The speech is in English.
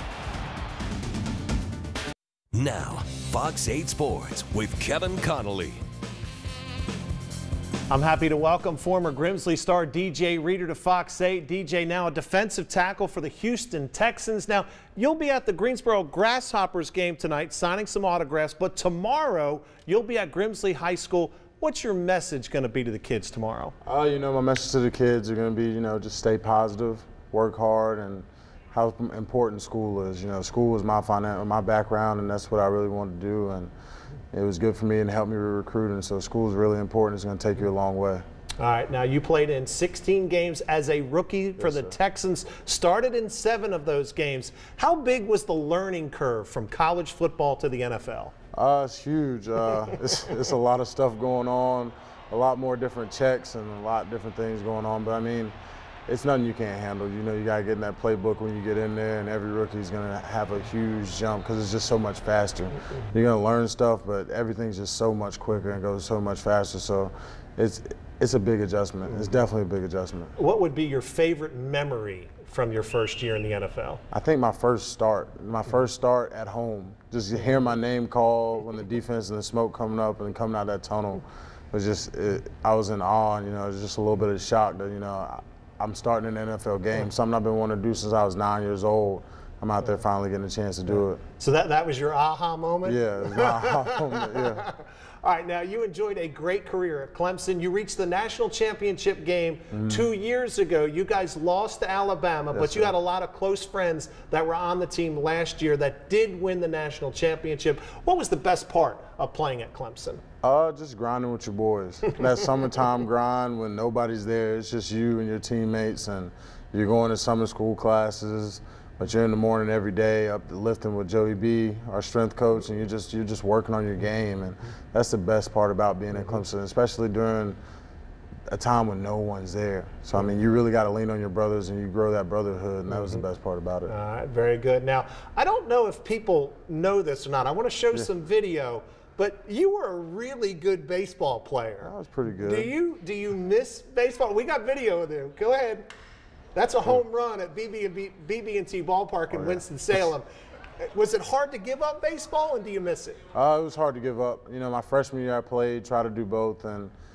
Now, Fox 8 Sports with Kevin Connolly. I'm happy to welcome former Grimsley star DJ Reader to Fox 8. DJ now a defensive tackle for the Houston Texans. Now, you'll be at the Greensboro Grasshoppers game tonight signing some autographs, but tomorrow you'll be at Grimsley High School. What's your message going to be to the kids tomorrow? Uh, you know, my message to the kids are going to be, you know, just stay positive, work hard, and how important school is. You know, school was my finance, my background, and that's what I really wanted to do. And it was good for me and helped me with recruiting. So school is really important. It's going to take you a long way. All right, now you played in 16 games as a rookie for yes, the sir. Texans, started in seven of those games. How big was the learning curve from college football to the NFL? Uh, it's huge. Uh, it's, it's a lot of stuff going on, a lot more different checks and a lot of different things going on. But I mean, it's nothing you can't handle. You know, you got to get in that playbook when you get in there, and every rookie is going to have a huge jump because it's just so much faster. You're going to learn stuff, but everything's just so much quicker and goes so much faster. So it's it's a big adjustment. It's definitely a big adjustment. What would be your favorite memory from your first year in the NFL? I think my first start, my first start at home, just hear my name called when the defense and the smoke coming up and coming out that tunnel was just, it, I was in awe, and, you know, it was just a little bit of shock that, you know, I'm starting an NFL game, something I've been wanting to do since I was nine years old. I'm out there finally getting a chance to do it. So that, that was your aha moment? Yeah, aha moment, yeah. All right, now you enjoyed a great career at Clemson. You reached the national championship game mm. two years ago. You guys lost to Alabama, but you had a lot of close friends that were on the team last year that did win the national championship. What was the best part of playing at Clemson? Uh, just grinding with your boys. that summertime grind when nobody's there. It's just you and your teammates, and you're going to summer school classes. But you're in the morning every day up lifting with Joey B, our strength coach, and you're just you're just working on your game, and that's the best part about being at Clemson, especially during a time when no one's there. So I mean, you really got to lean on your brothers, and you grow that brotherhood, and that was the mm-hmm. best part about it. All right, very good. Now, I don't know if people know this or not. I want to show yeah. some video. But you were a really good baseball player. That was pretty good. Do you do you miss baseball? We got video of you. Go ahead. That's a home run at BB&T Ballpark in oh, yeah. Winston Salem. Was it hard to give up baseball, and do you miss it? Uh, it was hard to give up. You know, my freshman year I played, tried to do both, and